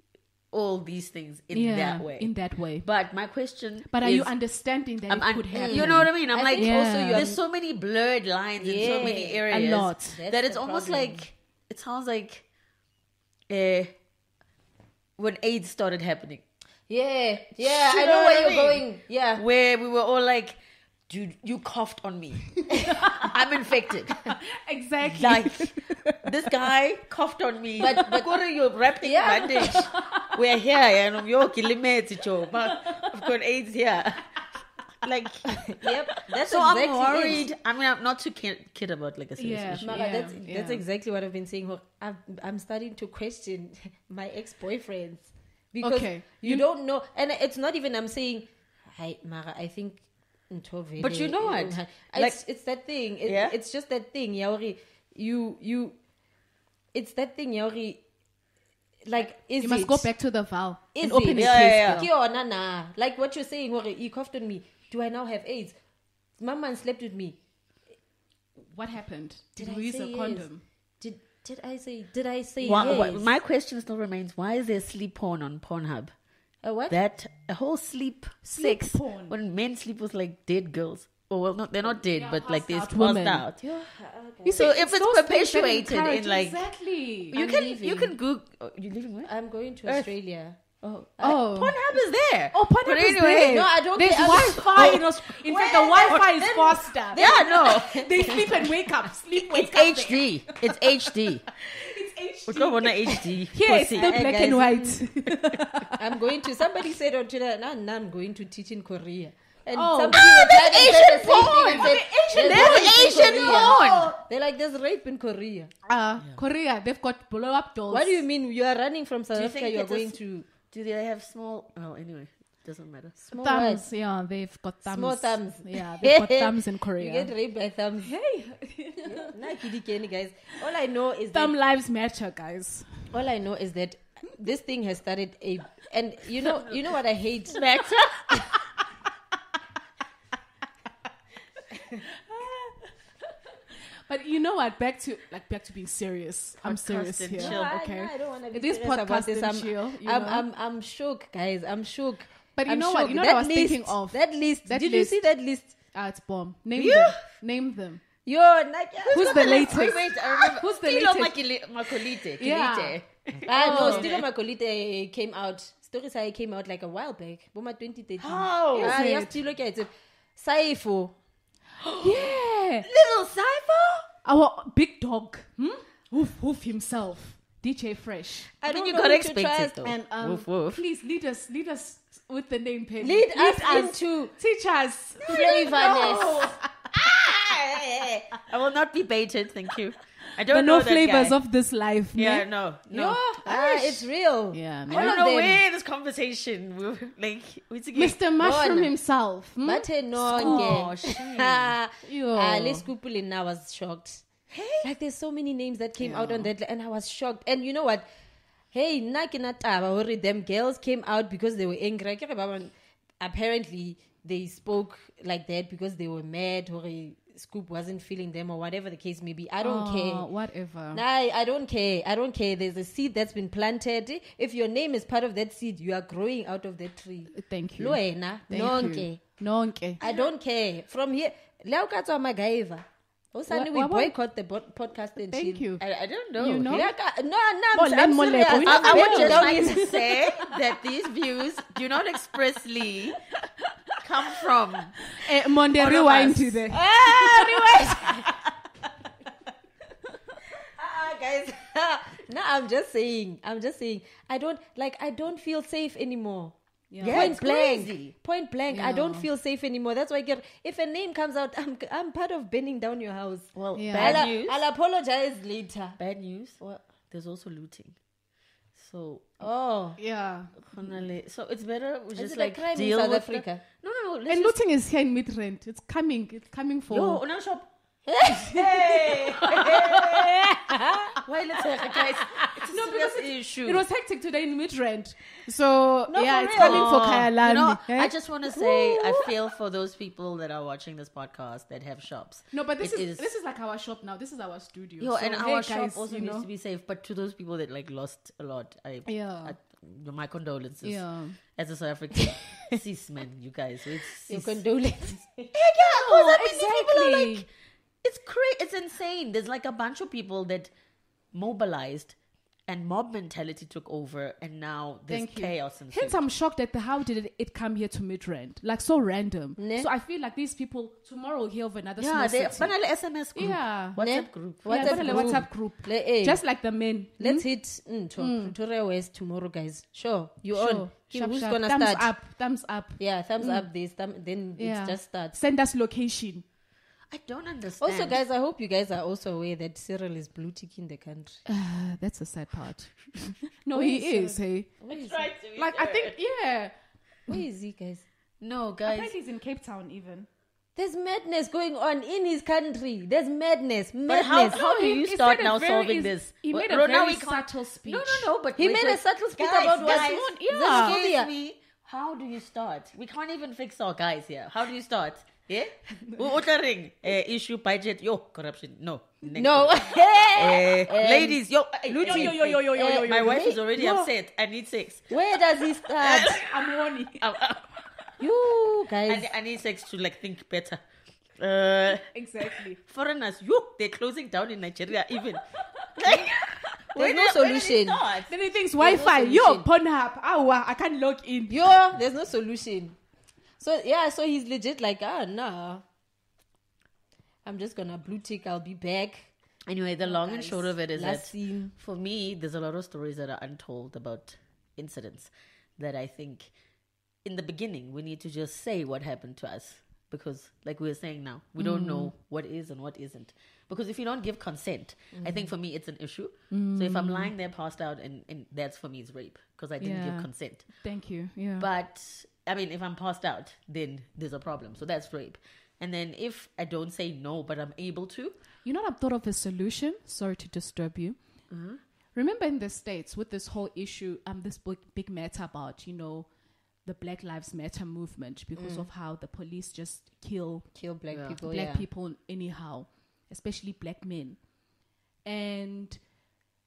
all these things in yeah, that way. In that way. But, but my question are is, you understanding that I'm it un- Mm. could happen? You know what I mean? I'm I like, think also Yeah. you there's so many blurred lines in so many Yeah, areas. a lot. That That's it's the almost problem. like, it sounds like uh, when AIDS started happening. Yeah, yeah, You I know where what you're I mean? going. Yeah. Where we were all like, dude, you coughed on me. I'm infected. Exactly. like this guy coughed on me but but what are you wrapped in Yeah. bandage we're here and i'm your kilimeti Joe, but i've got aids here like Yep. That's so exactly i'm it. worried i mean i'm not too kid, kid about like a serious Yeah. issue Mara, Yeah, that's, yeah. that's exactly what I've been saying. Ho- I've, I'm starting to question my ex boyfriends because Okay. you, You- don't know, and it's not even I'm saying, "Hi, Mara, I think." Ntovele But you know what? is- It's, Like- it's that thing. It- Yeah? It's just that thing, Yaori. You you, it's that thing, Yaori. Like is you must it? go back to the vow Is and open it? it. Yeah, case, yeah, girl. Ke yona na. Like what you're saying, Hore, you coughed on me. Do I now have AIDS? My man slept with me. What happened? Did, Did I we use say a yes? condom? Did did I say did I say Why- yes? why- my question still remains why is there sleep porn on pornhub A what? that a whole sleep, Sleep sex porn. when men sleep with like dead girls or well not they're not dead but like they're passed out passed women. out Ah, So if it's perpetuated in, like- Exactly. you I'm can you leaving. can google oh, you leaving where I'm going to Earth. Australia. Oh, oh. Pornhub is there. Oh, Pornhub But is anyway, there. No, I don't There's care. I'm- Wi-Fi in Aus- In fact, the Well, Wi-Fi is then- faster. Yeah, no. they sleep and wake up. Sleep, wake It's up. HD. It's HD. It's We're HD. going on HD. Here, it's Pussy. still Hey, black and guys. white. I'm going to. Somebody said on Twitter, now nah, I'm going to teach in Korea. And Oh. somebody Ah, replied that's and said the Asian same thing porn. and said, That's Asian- "There's that's rape in Asian Korea." porn. They're like, there's rape in Korea. Uh, Korea, they've got blow up dolls. What do you mean? You are running from South you Africa. think You are it's a going s- to Do they have small? Well, anyway, doesn't matter. small Thumbs, what? yeah, they've got thumbs. Small thumbs. Yeah, they've got thumbs in You Korea. get raped by thumbs. Hey. nah, kiddie, kiddie, guys. All I know is that Thumb lives matter, guys. all I know is that this thing has started a and you know you know what I hate Matter. But you know what? Back to like back to being serious. I'm serious and here. chill. No, okay. I, no, I don't want to be This serious about podcast this. and I'm, chill, you I'm, know? I'm, I'm shook, guys. I'm shook. But you I'm know what? shook. You know what that I was list, thinking of? That list. That Did list. you see that list? Ah, it's bomb. Name Yeah. them. Name them. Yo, Nakia. Who's the latest? Wait, wait, I remember. Who's the Stilo latest? Makili- Makolite. Yeah. Kilite. Ah, Oh. no, Stilo Makolite came out. Story Sai came out like a while back. Boma 2013. How? Ah, Is yeah, it? Stilo ke a tseba. Saifo. Yeah. Little Cypher? Our big dog. Hmm? Woof woof himself. DJ Fresh. I I think don't you know got who to expected trust. though. And um, woof, woof. please lead us lead us with the name Penny. Lead us into teach us. flavorness. Ah, I will not be baited, thank you. I don't The know no that flavors guy. of this life. Yeah, ne? no, no. No, ah, it's real. Yeah, man. I all don't of know them. where this conversation will like. It's okay. Mr. Mushroom Bona. himself. hmm? Bathe Oh, nonke. Ah, Yo. ah, lesikuphile now I was shocked. Like there's so many names that came out on that and I was shocked. And you know what? Hey, nna ke na taba hore them girls came out because they were angry. Akere ba bang, Apparently they spoke like that because they were mad or Scoop wasn't feeling them or whatever the case may be. I don't Oh, care. Whatever. Nah, I I don't care. I don't care. There's a seed that's been planted. If your name is part of that seed, you are growing out of that tree. Thank you. Lo wena, Thank nonke. you. Nonke. I don't care. From here, la o ka tswa Magaiva. Hosane Wa- we wa- wa- boycott the bo- podcast and Thank chill. you. I, I don't know. You know? La ka- No, no, I'm, Molemo, I'm serious. molemo. I, I'm I would very just down like to with- say that these views do not expressly come from. Eh, Monde, All of rewind us. to the. Ah, guys. no, I'm just saying. I'm just saying. I don't like. I don't feel safe anymore. Yeah, Point it's blank. crazy. Point blank. I don't Yeah. feel safe anymore. That's why I get, if a name comes out, I'm I'm part of burning down your house. Well, Yeah. bad I'll, news. I'll apologize later. bad news. What? There's also looting. So, Oh, Yeah. khonale- so it's better we just it a like crime in deal South with Africa? The, no, no, no. Let's And just, looting is here in Midrand. It's coming. It's coming for. yo, on our shop. Why let's guys? It's a No, serious because it's- issue. It was hectic today in Midrand. So No, yeah, for it's real. coming for Oh, Kayalani. You know, eh? I just want to say I feel for those people that are watching this podcast that have shops. no, but this It is, this is like our shop now. This is our studio. Yo, so, and hey, our guys, shop also you needs know. to be safe. But to those people that like lost a lot, I Yeah. I- my condolences. Yeah. as a South African, cis man, you guys. It's you cis. condolence. yeah, 'cause I mean, these people are Oh, exactly. like, it's crazy, it's insane. There's like a bunch of people that mobilized, and mob mentality took over, and now there's Thank you. chaos and Hence, I'm shocked at the how did it, it come here to Midrand? Like so random. Ne? So I feel like these people tomorrow will hear of another. yeah, small they city. finally SMS group, Yeah. WhatsApp Ne? group. Yeah, WhatsApp definitely group. WhatsApp group. Le- eh. Just like the men. Hmm? Let's hit mm, Nto, Pretoria West tomorrow, guys. Sure, you Sure. on? Ki- Sharp, Who's sharp. gonna thumbs start? up. Thumbs up. Yeah, thumbs up. This thumb, then Yeah. it just starts. Send us location. I don't understand. Also, guys, I hope you guys are also aware that Cyril is blue tick in the country. Uh, that's a sad part. no, he is. Hey, like I think yeah. Where is he, guys? no, I guys. think he's in Cape Town even. There's madness going on in his country. There's madness, But how, madness. how do he- you he start said a now very- solving he's- this? he made a Well, now very we can't- subtle speech. No, no, no. But He wait, made wait. a subtle speech Guys, about what- guys, Someone- yeah. yeah. Excuse Yeah. me. How do you start? We can't even fix our guys here. How do you start? Yeah. Ordering uh, issue budget. Yo, corruption. No. Next No, one. Eh, ladies, yo, eh, Yo, Luti. yo, yo, yo, yo, yo, Eh, yo, yo. My wife is already Yo. upset. I need sex. where does he start? I'm warning. Ow, ow. you I, guys, ne- I need sex to like think better. Uh, Exactly. foreigners, yo, they're closing down in Nigeria even. Like, There's no did- did it solution. start? Then he thinks Wi-Fi. no Yo, solution. Pornhub. Awa, I can't log in. yo, there's no solution. So yeah, so he's legit like, ah, nah. I'm just gonna blue tick. I'll be back. Anyway, the long and short of it is Last that scene. for me, there's a lot of stories that are untold about incidents that I think in the beginning we need to just say what happened to us because, like we were saying now, we don't know what is and what isn't. Because if you don't give consent, I think for me it's an issue. So if I'm lying there passed out, and, and that's for me is rape because I didn't Yeah. give consent. Thank you. Yeah. But I mean, if I'm passed out, then there's a problem. So that's rape. And then if I don't say no, but I'm able to, You know what I've thought of a solution? Sorry to disturb you. Uh-huh. Remember in the States with this whole issue, um, this big, big matter about, you know, the Black Lives Matter movement because of how the police just Mm. kill Kill black people. black yeah. people anyhow, especially black men. And